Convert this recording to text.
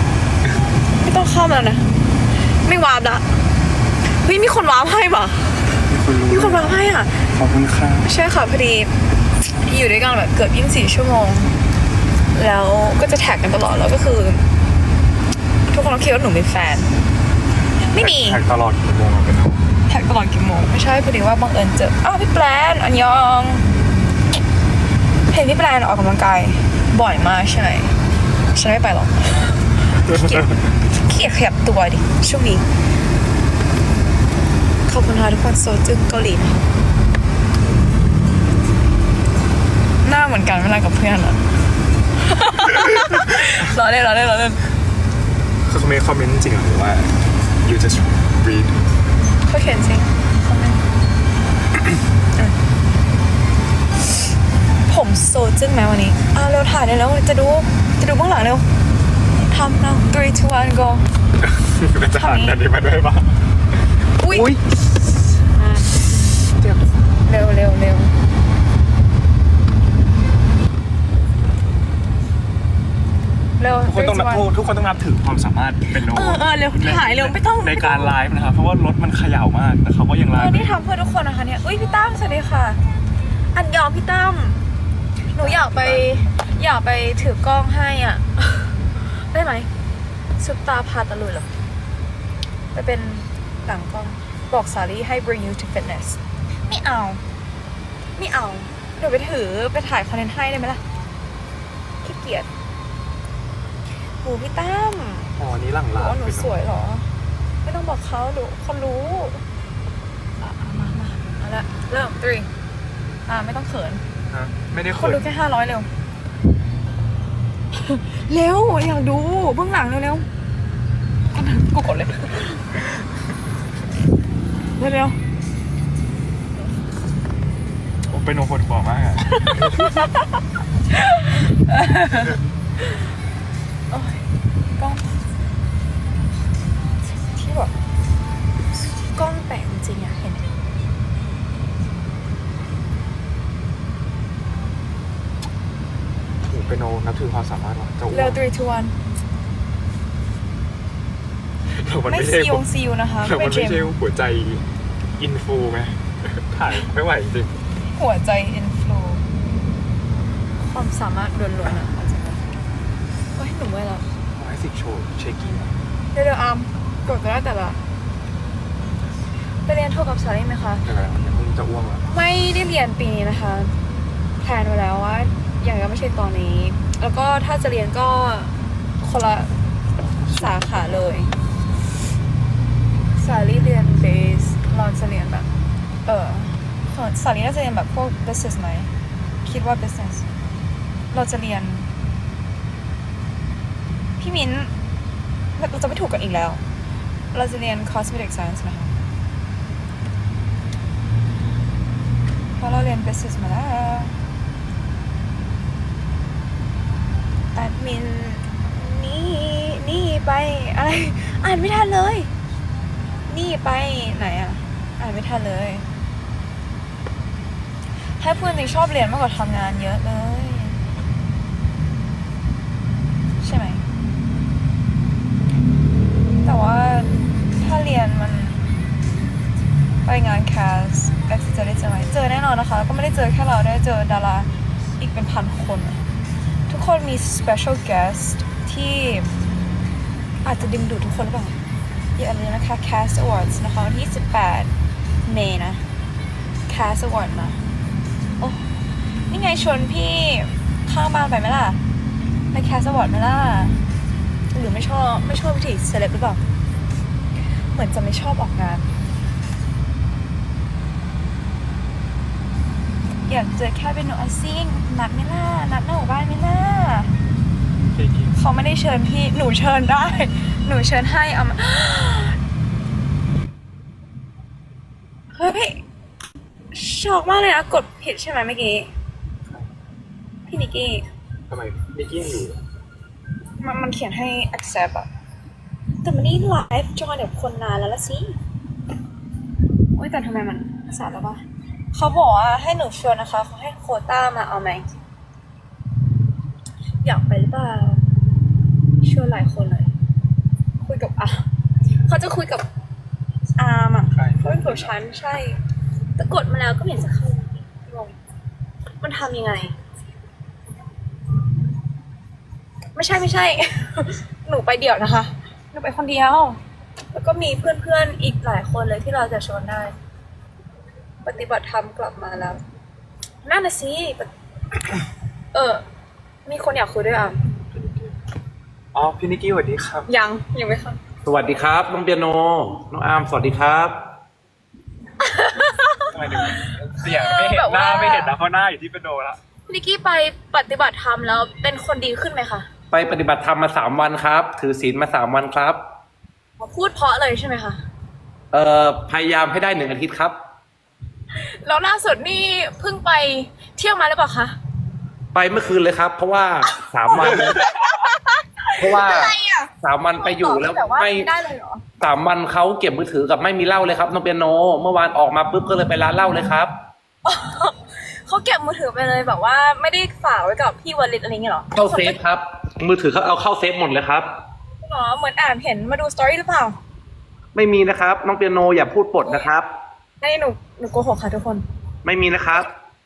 ไม่ต้องเข้ามาแล้วนะ ไม่วาร์ปละเฮ้ยมีคนวาร์ปให้ป่ะๆ มีคนรู้มีคนวาร์ปให้อะ ขอบคุณค่ะใช่ค่ะพอดีอยู่ด้วยกันแบบเกือบ24ชั่วโมง แล้วก็จะแท็กกันตลอดแล้วก็คือ ทุกคนต้องคิดว่าหนูมีแฟน ไม่มีแท็กตลอดกี่โมงอะเป็นน้องแท็กตลอดกี่โมงไม่ใช่พอดีว่าบังเอิญเจออ้าวพี่แปลนอันยองเห็นพี่แปลนออกกำลังกายบ่อยมากใช่ไหมฉันไม่ไปหรอกเขียดขยับตัวดิช่วงนี้ขอบคุณค่ะทุกคนโซจึงเกาหลี เหมือนกันเวลากับเพื่อนอะ รอเล่นรอเล่นรอเล่นคือเขาไม่คอมเมนต์จริงๆหรือว่า you just read เขาเขียนสิคอมเมนต์อะผมโซจึ้งไหมวันนี้อะเร็วถ่ายได้แล้วจะดูจะดูเบื้องหลังเร็วทำนะ three two one go เป็นทหารอันนี้มาด้วยปะอุ้ยอุ้ยอะเร็วเร็วเร็ว เร็วทุกคนต้องนับ three, two, one ทุกคนต้องนับถือความสามารถเป็นโนเออเออเร็วถ่ายเร็วไม่ต้องในการไลฟ์นะครับเพราะว่ารถมันเขย่ามากแต่เขาก็ยังไลเออฟ์นี่ทำเพื่อทุกคนนะคะเนี่ยอุ้ยพี่ตั้มสวัสดีค่ะ อันยอมพี่ตั้มหนูอยากไปอยากไปถือกล้องให้อะ ได้ไหมซุปตาพาตะลุยเหรอไปเป็นหลังกล้องบอกสาลีให้ bring you to fitness ไม่เอา ไม่เอาเดี๋ยวไปถือไปถ่ายคอนเทนต์ให้ได้ไหมล่ะขี้เกียจโหพี่ตั้มอ๋ออันนี้หลังบอร้ากนว่าหนูสวยเหรอ ไม่ต้องบอกเขาหนูคนรู้อะอะมามาเอาละเริ่ม three อ่าไม่ต้องเขินฮะไม่ได้คเขินนดูแค่ห้าร้อยเร็ว เร็ว อยากดูเบื้องหลังเร็วเร็วๆกูกดเลย เร็วเร็วโอ้เป็นโนคนบอกมากอะโอ้ย กล้องที่แบบกล้องแปลกจริงอะเห็นโหเป็นโนนับถือความสามารถว่ะเจ้าอ้วเร็วน three two one เรามันไม่ไซีลงซีลนะคะเรามันไม่มใช่หัวใจอินฟูไหม ถ่ายไม่ไหวจริงหัวใจ อินฟลูความสามารถล้วนๆนะคะเฮ้ยหนูเว้ยแล้ว เชคกิ้งเดี๋ยวเดี๋ยวอาร์มกดก็ได้แต่ละไปเรียนโทกับสาลี่ไหมคะเดี๋ยวนะยังเพิ่งจะอ้วกอะไม่ได้เรียนปีนี้นะคะแพลนไว้แล้วว่า อย่างก็ไม่ใช่ตอนนี้ แล้วก็ถ้าจะเรียนก็คนละสาขาเลย สาลีเรียนเบสเราจะเรียนแบบ เออของสาลีน่าจะเรียนแบบพวก business ไหม คิดว่า business เราจะเรียน พี่มิ้นเราจะไม่ถูกกันอีกแล้ว เราจะเรียน cosmetic science นะคะ เพราะเราเรียน business มาแล้วแอดมินนี่นี่ไปอะไร อ่านไม่ทันเลย นี่ไปไหนอะ อ่านไม่ทันเลย ให้พูดจริงชอบเรียนมากกว่าทำงานเยอะเลย เจอแค่เราได้เจอดาราอีกเป็นพันคน ทุกคนมี special guest ที่อาจจะดึงดูดทุกคนหรือเปล่าอย่าลืมนะคะ Cast Awards นะคะวันที่ 18 เมษนะ Cast Award มาโอ้นี่ไงชวนพี่ข้างบ้านไปไหมล่ะไป Cast Award ไหมล่ะ หรือไม่ชอบ ไม่ชอบวิธีเซเลบหรือเปล่า เหมือนจะไม่ชอบออกงาน อยากเจอแค่เป็นหนูอาซิ่งนัดไหม่ล่ะนัดหน้าหมู่บ้านไหม่ล่ะเชคกิ้งเขาไม่ได้เชิญพี่หนูเชิญได้ หนูเชิญให้เอามาเฮ้ยช็อกมากเลยนะกดผิดใช่ไหมเมื่อกี้พี่นิกกี้ทำไมมิกกี้ยังอยู่มันมันเขียนให้ accept อะแต่มันนี่ไลฟ์จอยกับคนนานแล้วละสิอุ้ยแต่ทำไมมันสายแล้วปะ เขาบอกว่าให้หนูชวนนะคะเขาให้โควต้ามาเอาไหมอยากไปหรือเปล่าชวนหลายคนเลย คุยกับอาเขาจะคุยกับอาร์มอะใครเขาเป็นกับฉันใช่ แต่กดมาแล้วก็ไม่เห็นจะเข้างงมันทำยังไง ไม่ใช่ไม่ใช่ หนูไปเดี่ยวนะคะหนูไปคนเดียว แล้วก็มีเพื่อนๆอีกหลายคนเลยที่เราจะชวนได้ ปฏิบัติธรรมกลับมาแล้วนั่นน่ะสิปฏิเออ มีคนอยากคุยด้วยอะอ๋อพี่นิกกี้สวัสดีครับ ยังยังไม่ค่ะสวัสดีครับน้องเปียโนน้องอาร์มสวัสดีครับทำไมถึงเสียงไม่เห็นหน้าไม่เห็นนะเพราะหน้าอยู่ที่เป็นโดละนิกกี้ไปปฏิบัติธรรมแล้วเป็นคนดีขึ้นไหมคะไปปฏิบัติธรรมมาสามวันครับ ถือศีลมาสามวันครับพูดเพราะเลยใช่ไหมคะเอ่อพยายามให้ได้หนึ่งอาทิตย์ครับ แล้วล่าสุดนี่เพิ่งไปเที่ยวมาหรือเปล่าคะ ไปเมื่อคืนเลยครับ เพราะว่าสามวัน เพราะว่าอะไรอะสามวันไปอยู่แล้วแบบว่าไม่ ได้เลยเหรอ สามวันเขาเก็บมือถือกับไม่มีเหล้าเลยครับน้องเปียโน เมื่อวานออกมาปุ๊บก็เลยไปร้านเหล้าเลยครับ เขาเก็บมือถือไปเลยแบบว่าไม่ได้ฝากไว้กับพี่วลิตอะไรเงี้ยเหรอเข้าเซฟครับ มือถือเขาเอาเข้าเซฟหมดเลยครับหรอเหมือนอ่านเห็นมาดูสตอรี่หรือเปล่า ไม่มีนะครับน้องเปียโนอย่าพูดปดนะครับไม่หนู หนูโกหกค่ะทุกคน ไม่มีนะครับ